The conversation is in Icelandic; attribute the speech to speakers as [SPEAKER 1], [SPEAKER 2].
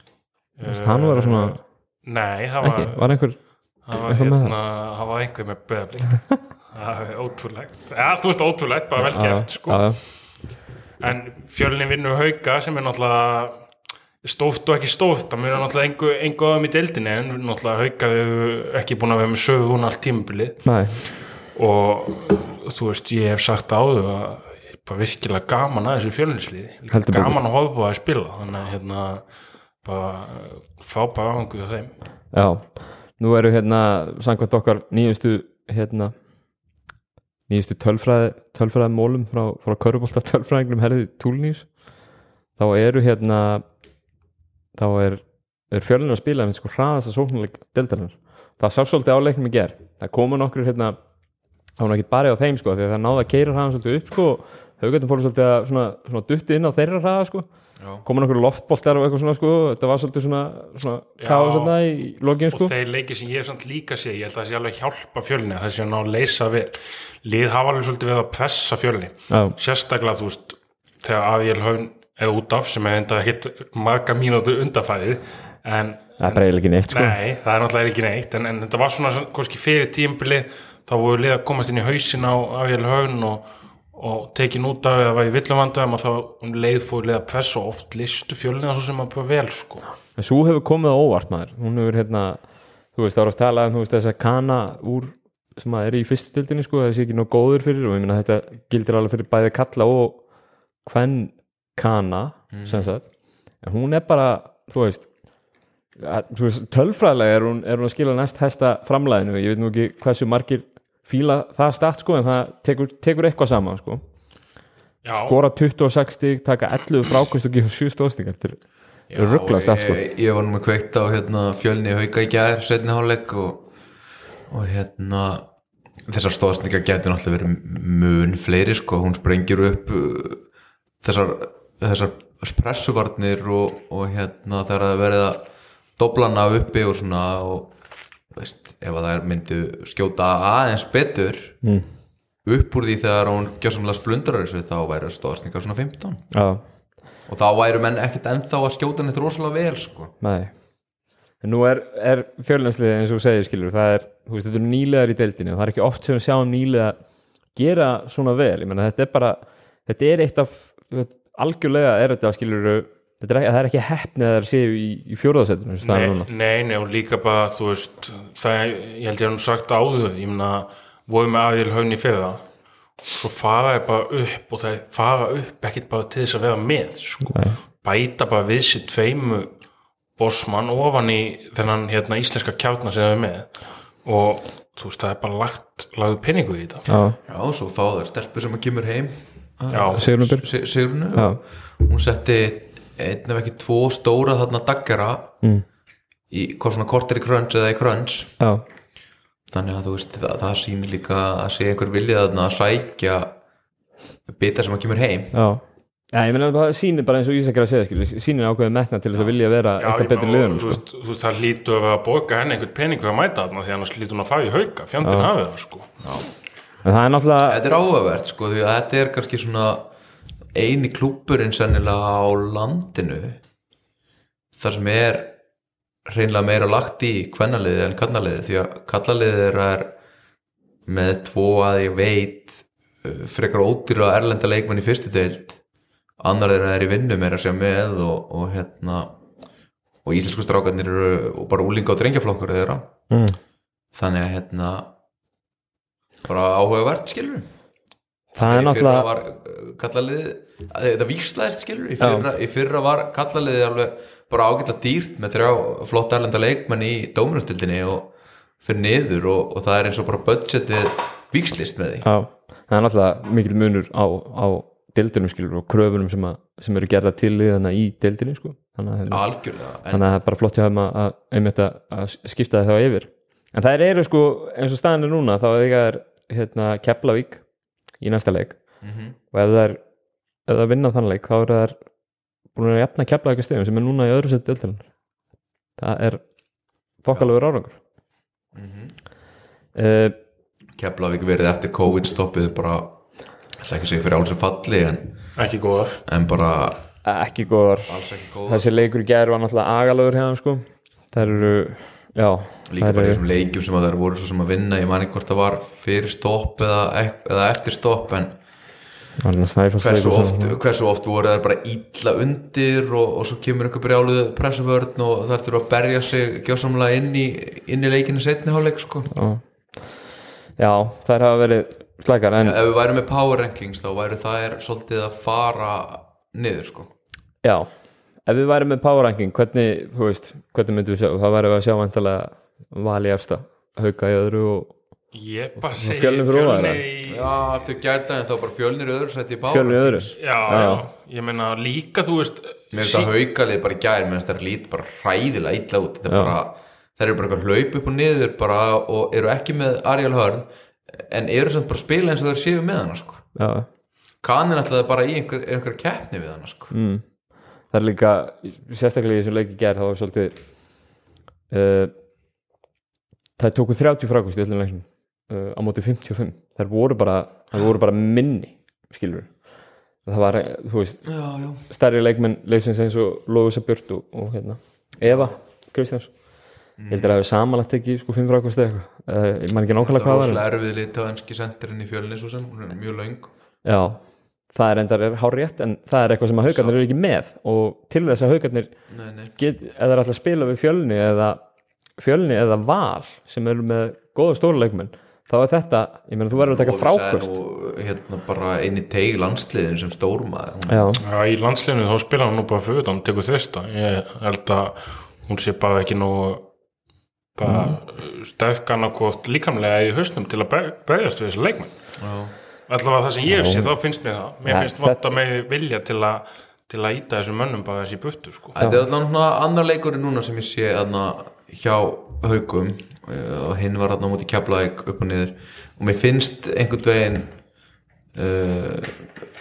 [SPEAKER 1] Uh, það nú vera svona
[SPEAKER 2] Nei, það var,
[SPEAKER 1] var einhver
[SPEAKER 2] það var, hérna, það var einhver með beðablík það er ótrúlegt. Ja, þú veist ótrúlegt, bara vel
[SPEAKER 1] Já,
[SPEAKER 2] gert sko. en fjölni vinnu hauka sem er náttúrulega stóft og ekki stóft það mjög náttúrulega engu, engu aðum í deildinni en náttúrulega hauka við hefur ekki búin að vera með sögu hún allt tímabilið.
[SPEAKER 1] Nei,
[SPEAKER 2] og þú veist, ég hef sagt áður að ég er bara virkilega gaman að þessu
[SPEAKER 1] betur.
[SPEAKER 2] gaman að horfa á að spila þannig að hérna bara fá bara áhengu á þeim.
[SPEAKER 1] Já. Nú eru hérna, samkvæmt okkar nýjustu hérna nýjustu tölfræði, tölfræði mólum frá, frá Körbólta tölfræðingnum herði Túlnís þá eru hérna þá er, er fjölinu að spila með sko hraðast að sóknuleik deltarinnar það sá svolítið á leiknum í ger það komu nokkur hérna það var ekki bara á þeim sko því að það náða að keira hraðan svolítið upp sko haugatum fóru svolítið að svona, svona dutti inn á þeirra hraða sko.
[SPEAKER 3] Já.
[SPEAKER 1] komu nokkur loftboltar og eitthvað svona sko þetta var svolítið svona, svona káð svona í lokin sko.
[SPEAKER 2] Og þeir leikir sem ég samt líka sé ég held að það sé alveg hjálpa fjölni að það sé ná að leysa vel. Lið hafa alveg svolítið við að pressa fjölni.
[SPEAKER 1] Já,
[SPEAKER 2] sérstaklega þú veist þegar Avíl Haun er út af sem er enda hitt marga mínútu undafæði en
[SPEAKER 1] það er ekki neitt sko.
[SPEAKER 2] Nei, það er náttúrulega ekki neitt en, en þetta var svona kannski fyrir tímbili þá voru lið að komast inn í hausin á Avíl Haun og, og tekin út af eða var í villumvandum og þá um leið fór lið að pressa og oft listu fjölni svo sem að pröfa vel sko.
[SPEAKER 1] En svo hefur komið á óvart maður. Hún hefur hérna, þú veist, það var að tala um þess að kana úr sem að er í fyrstu tildinni sko, það sé ekki nóg góður fyrir og ég meina þetta gildir alveg fyrir bæði kalla og hvern kana sagt, en hún er bara þú veist, veist tölfræðilega er hún, er hún að skila næst hæsta framlæðinu, ég veit nú ekki hversu margir fíla það start sko en það tekur, tekur eitthvað saman sko.
[SPEAKER 2] Já,
[SPEAKER 1] skora 26 stig, taka 11 frákvæmst og gefa 7 stóðstingar þetta er rugglast allt sko.
[SPEAKER 3] ég, ég var nú með kveikt á hérna, fjölni hauka í gær setni hálfleik og, og hérna þessar stóðsningar getur náttúrulega verið mun fleiri sko, hún sprengir upp uh, þessar, þessar pressuvarnir og, og hérna það er verið að doblana uppi og svona og veist, ef að það myndu skjóta aðeins betur mm. upp úr því þegar hún gjössamlega splundrar þessu þá væri stóðsningar svona 15
[SPEAKER 1] Já,
[SPEAKER 3] og þá væru menn ekkert ennþá að skjóta henni rosalega vel sko.
[SPEAKER 1] Nei. En nú er, er fjölnæslið eins og segir skilur það er, þú veist, þetta eru nýlegar í deildinu og það er ekki oft sem við sjáum nýlega gera svona vel, ég menna þetta er bara þetta er eitt af algjörlega er þetta skilur þetta er, ekki- það er ekki hefnið að það séu í, í fjóraðasettinu
[SPEAKER 2] Nei, nei, nei, og líka bara, þú veist, það, ég held ég hef nú sagt áður, ég meina, voru með aðvíl haun í fyrra, svo fara ég bara upp og það fara upp ekkert bara til þess að vera með, sko, bæta bara við sér tveimu bossmann ofan í þennan hérna íslenska kjarnar sem það er með. Og þú veist, það er bara lagt, lagðu peningu í þetta.
[SPEAKER 1] Já,
[SPEAKER 3] Já, svo fá það stelpur sem að kemur heim Sigrunu
[SPEAKER 1] Já.
[SPEAKER 3] hún setti einn ef ekki tvo stóra þarna daggara
[SPEAKER 1] Mm.
[SPEAKER 3] í hvað svona kortir í krönns eða í krönns
[SPEAKER 1] já,
[SPEAKER 3] þannig að þú veist það, það sýnir líka að sé einhver viljið þarna að sækja bita sem að kemur heim.
[SPEAKER 1] Já. Já, ég meina það sýnir bara eins og Ísak er að segja skilur, sýnir ákveðið metna til þess að vilja vera
[SPEAKER 2] Já,
[SPEAKER 1] eitthvað betri
[SPEAKER 2] þú
[SPEAKER 1] sko.
[SPEAKER 2] þú veist, það lítur að að borga henni einhvern pening fyrir að mæta þarna því annars lítur hún að fara í hauka, fjandinn hafið það, sko.
[SPEAKER 1] það er náttúrulega
[SPEAKER 3] Þetta er áhugavert sko því að þetta er kannski svona eini klúpurinn sennilega á landinu þar sem er hreinlega meira lagt í kvennaliði en kannaliði því að kallaliði er, með tvo að ég veit uh, frekar ódýra erlenda leikmenn í fyrstu deild annar þeirra er í vinnu meira sem með og, og hérna og íslensku strákarnir eru bara úlinga og drengjaflokkur þeirra
[SPEAKER 1] mm.
[SPEAKER 3] þannig að hérna bara áhugavert skilur
[SPEAKER 1] það er
[SPEAKER 3] í
[SPEAKER 1] náttúrulega
[SPEAKER 3] var uh, kallalið þetta víxlaðist skilur í fyrra, í fyrra var kallalið alveg bara ágætla dýrt með þrjá flott erlenda leikmenn í dóminustildinni og fyrir niður og, og það er eins og bara budgetið víxlist með því.
[SPEAKER 1] Já, það er náttúrulega mikil munur á, á deildunum skilur og kröfunum sem, að, sem eru gerða til liðana í deildinu sko. þannig, að, hérna-
[SPEAKER 3] algjörlega en,
[SPEAKER 1] þannig að það er bara flott hjá þeim að, að, skipta það yfir. En það eru sko, eins og staðan er núna þá er það hérna, Keflavík í næsta leik.
[SPEAKER 3] Mhm.
[SPEAKER 1] og ef það er ef það vinna þann leik þá er það búin að jafna Keflavík stegum sem er núna í öðru sett deildarinnar. Það er fokkalegur árangur.
[SPEAKER 3] Mhm.
[SPEAKER 1] uh,
[SPEAKER 3] Keflavík verið eftir COVID stoppið bara ætla ekki að segja fyrir alls að falli en,
[SPEAKER 2] Ekki góða.
[SPEAKER 3] en bara
[SPEAKER 1] ekki góðar.
[SPEAKER 3] Alls ekki góð
[SPEAKER 1] þessi leikur í gær var náttúrulega agalögur hjá þeim sko. Það eru, já
[SPEAKER 3] líka bara í þessum leikjum sem að þær voru svo sem að vinna ég man ekki hvort það var fyrir stopp eða, eða eftir stopp en hversu oft, hversu oft voru það bara illa undir og, og svo kemur einhver brjáluð pressuvörn og þar þurfa að berja sig gjósamlega inn í, inn í leikinu setni hálfleik sko.
[SPEAKER 1] Já. já, þær hafa verið slækar en
[SPEAKER 3] ef við værum með power rankings þá væru það er svolítið að fara niður sko.
[SPEAKER 1] já, ef við værum með power ranking hvernig, þú veist, hvernig myndum við sjá það værum við að sjá vantilega vali efsta hauka í öðru og
[SPEAKER 2] Ég bara segi
[SPEAKER 1] Fjölnir
[SPEAKER 2] Fjölnir í
[SPEAKER 3] já, eftir gærtaginn þá bara fjölnir í öðru sætti í power
[SPEAKER 1] fjölni í öðru.
[SPEAKER 2] Já,
[SPEAKER 1] Já,
[SPEAKER 2] ég meina líka þú veist
[SPEAKER 3] mér finnst það haukalið bara í gær mér finnst það lít bara hræðilega illa út Þetta er bara, þeir eru bara eitthvað hlaup upp og niður bara, og eru ekki með Ariel Hörn en eru samt bara spila eins og þeir séu með hana sko.
[SPEAKER 1] já,
[SPEAKER 3] kanin ætlaði bara í einhver, einhver keppni við hana sko.
[SPEAKER 1] mm. Það er líka sérstaklega í þessum leiki ger það var svolítið uh, það tóku 30 frákust í öllum leiknum uh, á móti 55 þær voru bara, þær voru bara minni skilur það var, eh, þú veist,
[SPEAKER 3] já, já.
[SPEAKER 1] stærri leikmenn leysins eins og Lóðusa Björn og, og hérna, Eva Kristjáns. Ég heldur að það hefur samanlagt ekki sko 5 frákust eða eitthvað. Uh, ég man ekki
[SPEAKER 3] það
[SPEAKER 1] nákvæmlega hvað það var
[SPEAKER 3] rosalega erfið lit á enski sendirinn í fjölni svo sem, hún er mjög löng.
[SPEAKER 1] Já, það er endar er hár rétt en það er eitthvað sem að haugarnir eru ekki með og til þess að haugarnir
[SPEAKER 3] nei, nei.
[SPEAKER 1] get, eða er alltaf að spila við fjölni eða fjölni eða val sem eru með góða stóra leikmenn þá er þetta, ég meina þú verður að taka
[SPEAKER 3] Og
[SPEAKER 1] frákvöst
[SPEAKER 3] nú, hérna bara eini teig landsliðin sem stórmaður
[SPEAKER 1] Já,
[SPEAKER 2] Já, í landsliðinu þá spila hann nú bara fyrir hann tekur þrista, ég held að hún sé bara ekki nú bara mm. stefkan á hvort líkamlega í hausnum til að ber- berjast við þessi leikmenn
[SPEAKER 3] já.
[SPEAKER 2] Allavega það sem ég sé, þá finnst mér það. Mér
[SPEAKER 1] Ja,
[SPEAKER 2] finnst
[SPEAKER 1] þetta-
[SPEAKER 2] vanta mig vilja til að til að íta þessum mönnum bara þessi burtu sko.
[SPEAKER 3] þetta er allavega annar leikurinn núna sem ég sé aðna hjá haugum og hinn var aðna á móti keflaðik upp og niður. Og mér finnst einhvern veginn uh,